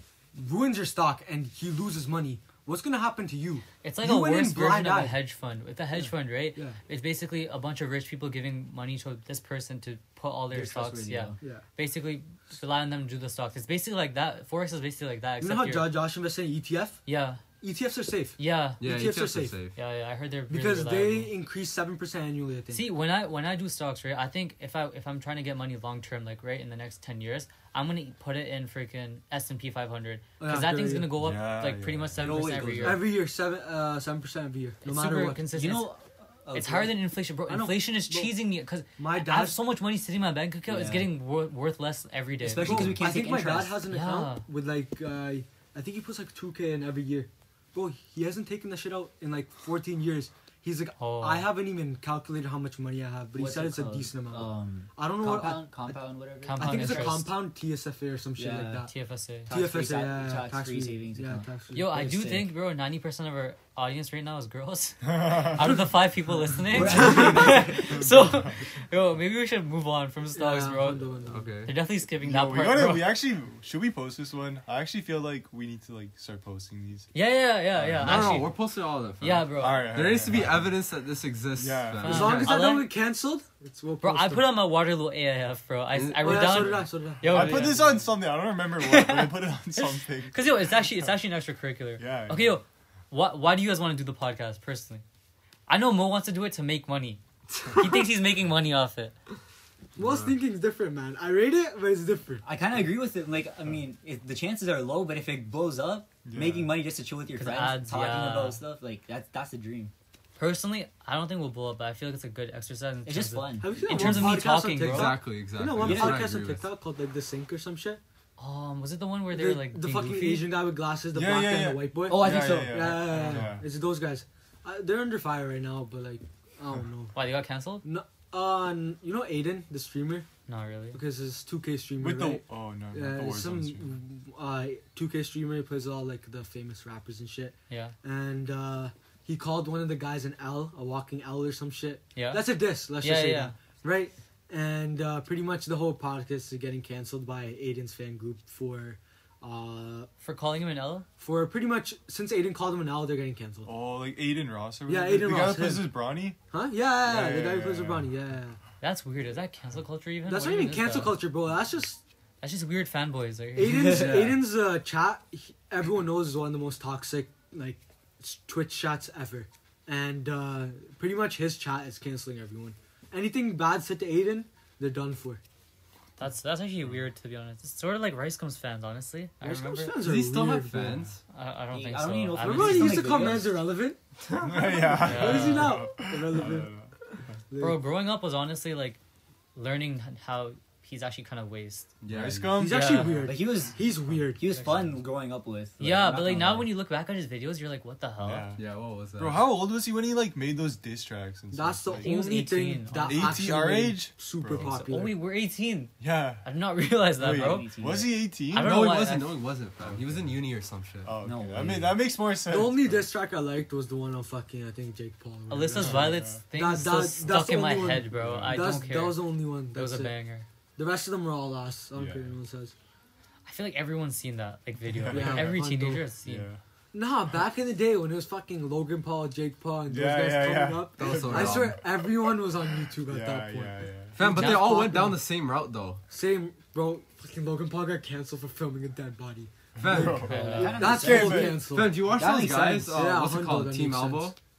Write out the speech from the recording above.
ruins your stock and he loses money, what's gonna happen to you? It's like You a went in worse version blind of a eye. hedge fund. With a hedge fund, right? Yeah. It's basically a bunch of rich people giving money to this person to put all their They're stocks. trustworthy, Yeah. yeah. Yeah. Basically, rely on them to do the stocks. It's basically like that. Forex is basically like that. You Except know how you're- Jo- Josh invested in ETF? Yeah. ETFs E are safe Yeah. Yeah, ETFs ETFs, are are safe. safe. Yeah. Yeah. I heard they're really because reliable. they increase seven percent annually. I think. See, when I when I do stocks, right, I think if I if I'm trying to get money long term, like right in the next ten years, I'm gonna put it in freaking S and P 500 because Yeah, that thing's yeah. gonna go up Yeah, like pretty yeah. much It seven always percent every goes year. up. every year seven uh seven percent every year, no it's matter super what. consistent. You know, uh, it's uh, higher than inflation, bro. I know, Inflation is bro. cheesing me because My I have dad, so much money sitting in my bank account. It's Yeah. getting wor- worth less every day. Especially- because we can't I think take my dad interest. has an account with like uh, I think he puts like two k in every year. Bro, he hasn't taken that shit out in like fourteen years. He's like, Oh. I haven't even calculated how much money I have, but he what's said it it's called? a decent amount. Oh. Um, I don't know what. I, compound, compound, whatever. Compound I think it's a interest. compound TSFA or some shit Yeah. like that. TFSA. Tax-free TFSA, sa- yeah, yeah, tax-free tax-free. savings yeah, account. tax-free. Yo, I They're do sick. think, bro, ninety percent of our audience right now is girls. Out of the five people listening, so, yo, maybe we should move on from stocks, Yeah, bro. one though, one though. Okay. They're definitely skipping Yo, that we part. gotta- bro. we actually should we post this one? I actually feel like we need to like start posting these. Yeah, yeah, yeah, yeah. No, actually, no, we're posting all of them. fam. yeah, bro. Alright, There alright, needs to be alright. evidence that this exists. Yeah. fam. As Uh, long as I I don't like- get cancelled, it's well. Oh, Bro, I put on my Waterloo AIF, bro. I, I wrote yeah, down. So did I. So did I. Yo, I put this on something. I don't remember what, but I put it on something. Cause yo, it's actually it's actually an extracurricular. Yeah. Okay, yo, why why do you guys want to do the podcast personally? I know Mo wants to do it to make money. he thinks he's making money off it. Most thinking is different, man. I rate it, but it's different. I kind of agree with it. Like, I mean, it, the chances are low, but if it blows up, Yeah. making money just to chill with your 'Cause friends, ads, talking yeah. about stuff, like that's that's the dream. Personally, I don't think we'll blow up, but I feel like it's a good exercise. in It's just terms fun. Have you seen In that terms of one me podcast on talking, bro. TikTok? Exactly, exactly. You know one Yeah, I podcast agree on with. TikTok called like the sink or some shit. of- Um, was it the one where they The- were like the being fucking goofy? Asian guy with glasses, the Yeah, black yeah, guy and yeah. the white boy. Oh, I think Yeah, so. yeah, yeah, yeah, yeah, yeah. Yeah. It's those guys. Uh, they're under fire right now, but like, I don't know. Why they got canceled? Uh, n- you know Aiden, the streamer, Not really. because his 2K streamer, With right? the oh no, not the yeah, Warzone some stream. uh 2K streamer he plays all like the famous rappers and shit, Yeah, and uh he called one of the guys an L, a walking L or some shit. yeah. That's a diss. Let's just Yeah, say yeah. that, right? And uh, pretty much the whole podcast is getting canceled by Aiden's fan group for, uh, For calling him an L. for pretty much since Aiden called them an owl, they're getting canceled. Oh, like Aiden Ross or Yeah, whatever? Aiden the guy Ross, that plays him. his Brawny. Huh? Yeah, Yeah, the yeah, guy who yeah, plays yeah. with Bronny. Yeah, yeah. That's weird. Is that cancel culture even? That's What not even is cancel that? culture, bro. That's just That's just weird fanboys right here. Aiden's Yeah. Aiden's uh, chat. he- everyone knows is one of the most toxic like s- Twitch chats ever, and uh, pretty much his chat is canceling everyone. Anything bad said to Aiden, they're done for. That's that's actually weird to be honest. It's sort of like Rice Comes fans, honestly. I Rice Gum's remember. fans Does he are still have weird, bro. fans? I, I don't Yeah, think I so. don't even know if I Rice haven't Everybody Does he seen- used to still make call videos? Mans irrelevant. yeah. Oh, What is he Yeah. now? I don't Irrelevant. know. Bro, growing up was honestly like learning h- how he's actually kind of waste. Yeah. Rice he- gum? He's Yeah. actually But weird. he was He's weird. he was fun growing up with. yeah, but like now when you look back at his videos, you're like, what the hell? Yeah. Yeah. What was that? Bro, how old was he when he like made those diss tracks and That's the stuff? he only was 18, thing that honestly. 18 actually our made him age? super Bro. popular. Oh, we were 18. yeah. I did not realize that, Wait, bro. Was he 18? I don't know No, he why I- wasn't. No, he wasn't, fam. He was in uni or some shit. Oh, okay. No I way. mean, that makes more sense. the only bro. diss track I liked was the one on fucking I think Jake Paul. or Alyssa's whatever. Violet's thing That- is still that- that's stuck the in my only one- head, bro. I That's- don't care. That was the only one. That was That's a it. banger. The rest of them were all ass. I don't Yeah. care what anyone says. I feel like everyone's seen that like video. Like, Yeah, every I teenager know. has seen. Yeah. Nah, back in the day when it was fucking Logan Paul, Jake Paul, and those Yeah, guys yeah, coming yeah. up, That was so I wrong. swear everyone was on YouTube at yeah, that point. yeah, yeah. Fam, but they That's all went popular. down the same route though. Same, bro. Fucking Logan Paul got canceled for filming a dead body. Fam, Yeah. Kinda That's makes all sense. canceled. fam, do you watch That those makes guys? sense. Uh, Yeah, what's it Hundo, called? that Team makes Elbow. sense.